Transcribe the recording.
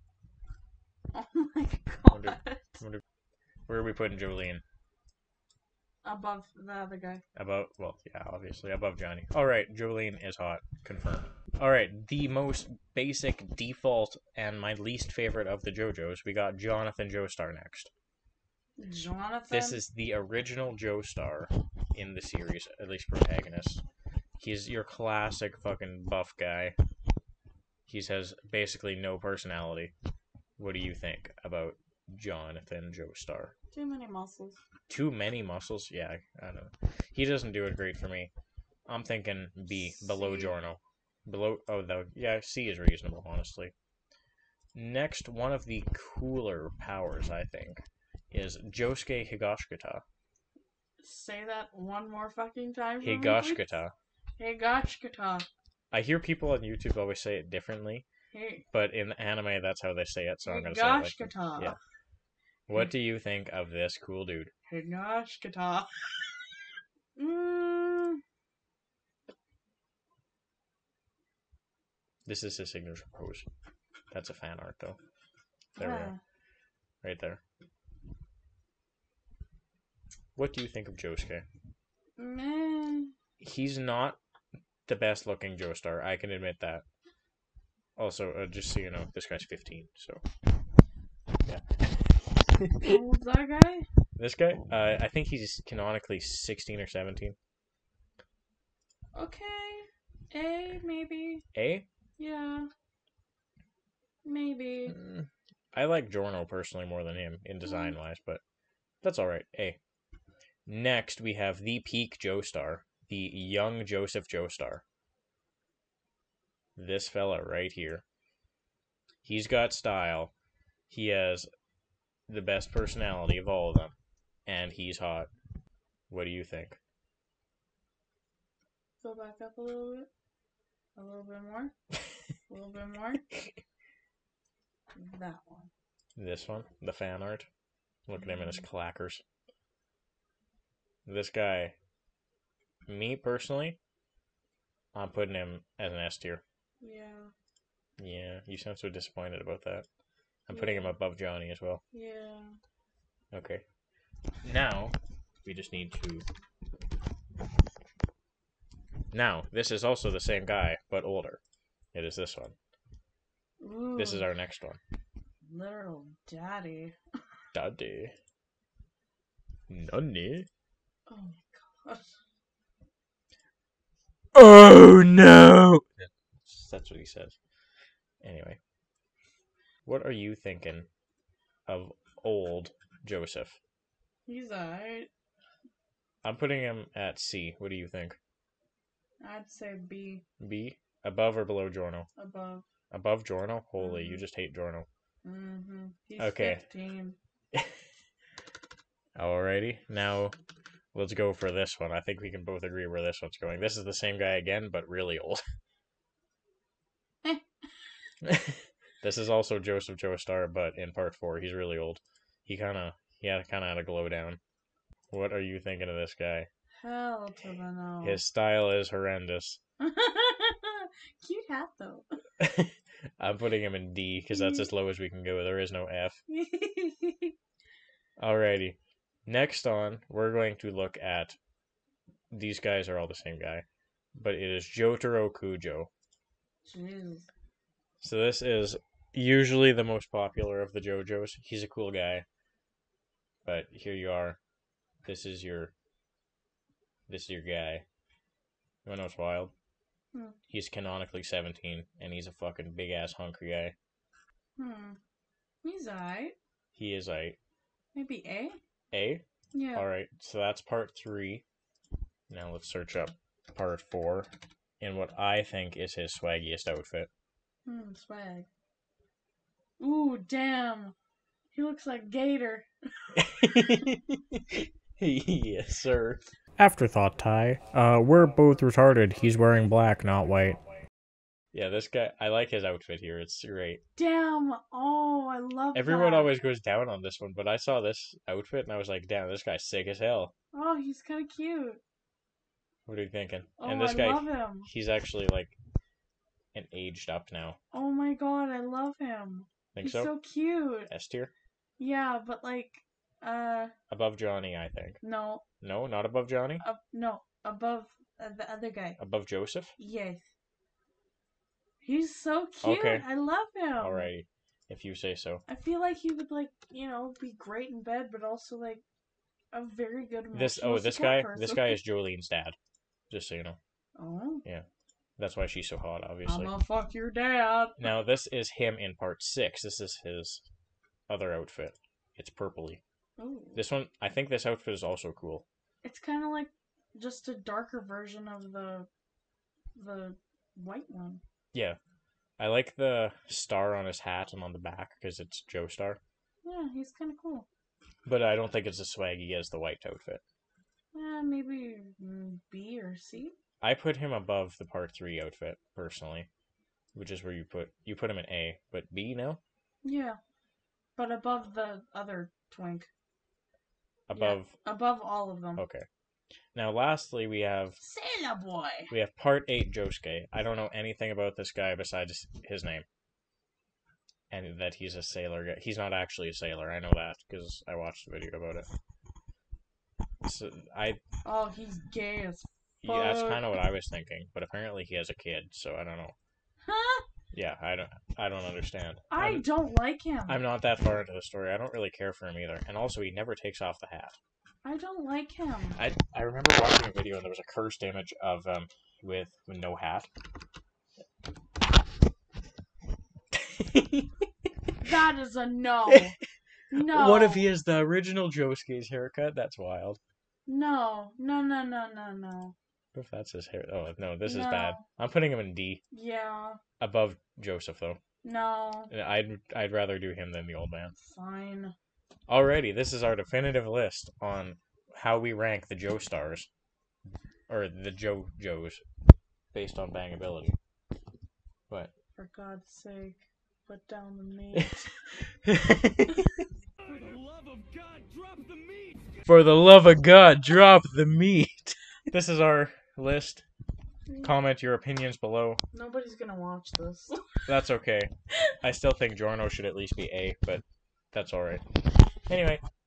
Oh my Wonder- god. Where are we putting Jolyne? Above the other guy. Above, well, yeah, obviously above Johnny. All right, Jolyne is hot, confirmed. All right, the most basic default and my least favorite of the JoJos. We got Jonathan Joestar next. Jonathan. This is the original Joestar in the series, at least protagonist. He's your classic fucking buff guy. He has basically no personality. What do you think about Jonathan Joestar? too many muscles. Too many muscles? Yeah, I don't know. He doesn't do it great for me. I'm thinking B, below C. Giorno. Below, oh, the, yeah, C is reasonable, honestly. Next, one of the cooler powers, I think, is Josuke Higashikata. Say that one more fucking time. for me, please. Higashikata. Higashikata. I hear people on YouTube always say it differently, Hey. but in the anime, that's how they say it, so I'm going to say it like. Yeah. What do you think of this cool dude? Hey Higashikata. mm, This is his signature pose. That's a fan art, though. There we yeah. are. Right there. What do you think of Josuke? Man. He's not the best looking Joestar, I can admit that. Also, uh, just so you know, this guy's 15, so. Yeah. How old's that guy? this guy? Uh, I think he's canonically 16 or 17. Okay. A, maybe. A? Yeah. Maybe. Mm, I like Giorno personally more than him in design wise, but that's alright. A. Next, we have the peak Joestar, the young Joseph Joestar. This fella right here. He's got style. He has the best personality of all of them. And he's hot. What do you think? Go back up a little bit. A little bit more. A little bit more. That one. This one, the fan art. Look at him in his mm-hmm. clackers. This guy, me personally, I'm putting him as an S tier. Yeah. Yeah, you sound so disappointed about that. I'm putting him above Johnny as well. Yeah. Okay. Now, we just need to. Now, this is also the same guy, but older. It is this one. Ooh. This is our next one. literal daddy. Daddy. Nunny. Oh my god. Oh no! That's what he says. Anyway. What are you thinking of old Joseph? He's alright. I'm putting him at C. What do you think? I'd say B B? Above or below Giorno? above. Above Giorno? Holy, you Mhm. just hate Giorno. Mm-hmm. He's Okay. 15. Alrighty, now let's go for this one. I think we can both agree where this one's going. This is the same guy again, but really old. This is also Joseph Joestar, but in part four, he's really old. He kind of, he had kind of had a glow down. What are you thinking of this guy? Hell to the no. His style is horrendous. Cute hat though. I'm putting him in D because that's as low as we can go. There is no F. Alrighty. Next on, we're going to look at. These guys are all the same guy, but it is Jotaro Kujo. So this is usually the most popular of the JoJos. He's a cool guy, but here you are. This is your. This is your guy. You wanna know what's wild? Hmm. He's canonically 17, and he's a fucking big ass hungry guy. Hmm. He's alright. He is a Maybe A? A. Yeah. All right, so that's part three. Now let's search up part four, and what I think is his swaggiest outfit. Hmm, swag. Ooh, damn. He looks like Gator. yes, sir. Afterthought, Ty. Uh, we're both retarded. He's wearing black, not white. Yeah, this guy. I like his outfit here. It's great. Damn. Oh, I love Everyone that. always goes down on this one, but I saw this outfit and I was like, "Damn, this guy's sick as hell." Oh, he's kind of cute. What are you thinking? Oh, and this I guy, love him. he's actually like, an aged up now. Oh my god, I love him. Think he's so? so cute. S tier, Yeah, but like, uh, above Johnny, I think. no, No, not above Johnny. uh, no, above uh, the other guy. Above Joseph. Yes. He's so cute. Okay. I love him. Alrighty, if you say so. I feel like he would like, you know, be great in bed, but also like a very good. This oh, this guy, person. this guy is Jolyne's dad. Just so you know, Oh, Yeah. that's why she's so hot, obviously. I'm gonna fuck your dad. Now this is him in part six. This is his other outfit. It's purpley. Ooh. This one, I think this outfit is also cool. It's kind of like just a darker version of the the white one. Yeah, I like the star on his hat and on the back because it's Joe Star. Yeah, he's kind of cool. But I don't think it's as swaggy as the white outfit. Yeah, maybe mm, B or C. I put him above the part three outfit personally, which is where you put you put him in A, but B now Yeah, but above the other twink. above. Above all of them. Okay. Now, lastly, we have Sailor boy. we have part eight Josuke. I don't know anything about this guy besides his name, and that he's a sailor guy. He's not actually a sailor. I know that because I watched a video about it. So I Oh, he's gay as yeah, that's kind of what I was thinking, but apparently he has a kid, so I don't know. Huh? Yeah, I don't I don't understand. I I'm, don't like him. I'm not that far into the story. I don't really care for him either, and also he never takes off the hat. I don't like him. I I remember watching a video and there was a cursed image of um with, with no hat. That is a no. No. What if he has the original Josuke's haircut? That's wild. No, no, no, no, no, no. What if that's his hair? Oh no, this is No. bad. I'm putting him in D Yeah, above Joseph though. no. I'd I'd rather do him than the old man. Fine. Alrighty, this is our definitive list on how we rank the Joe stars, or the Joe Joes, based on bangability. What? For God's sake, put down the meat. For the love of God, drop the meat! For the love of God, drop the meat. this is our list. Mm. Comment your opinions below. Nobody's gonna watch this. That's okay. I still think Giorno should at least be A, but that's alright. Anyway,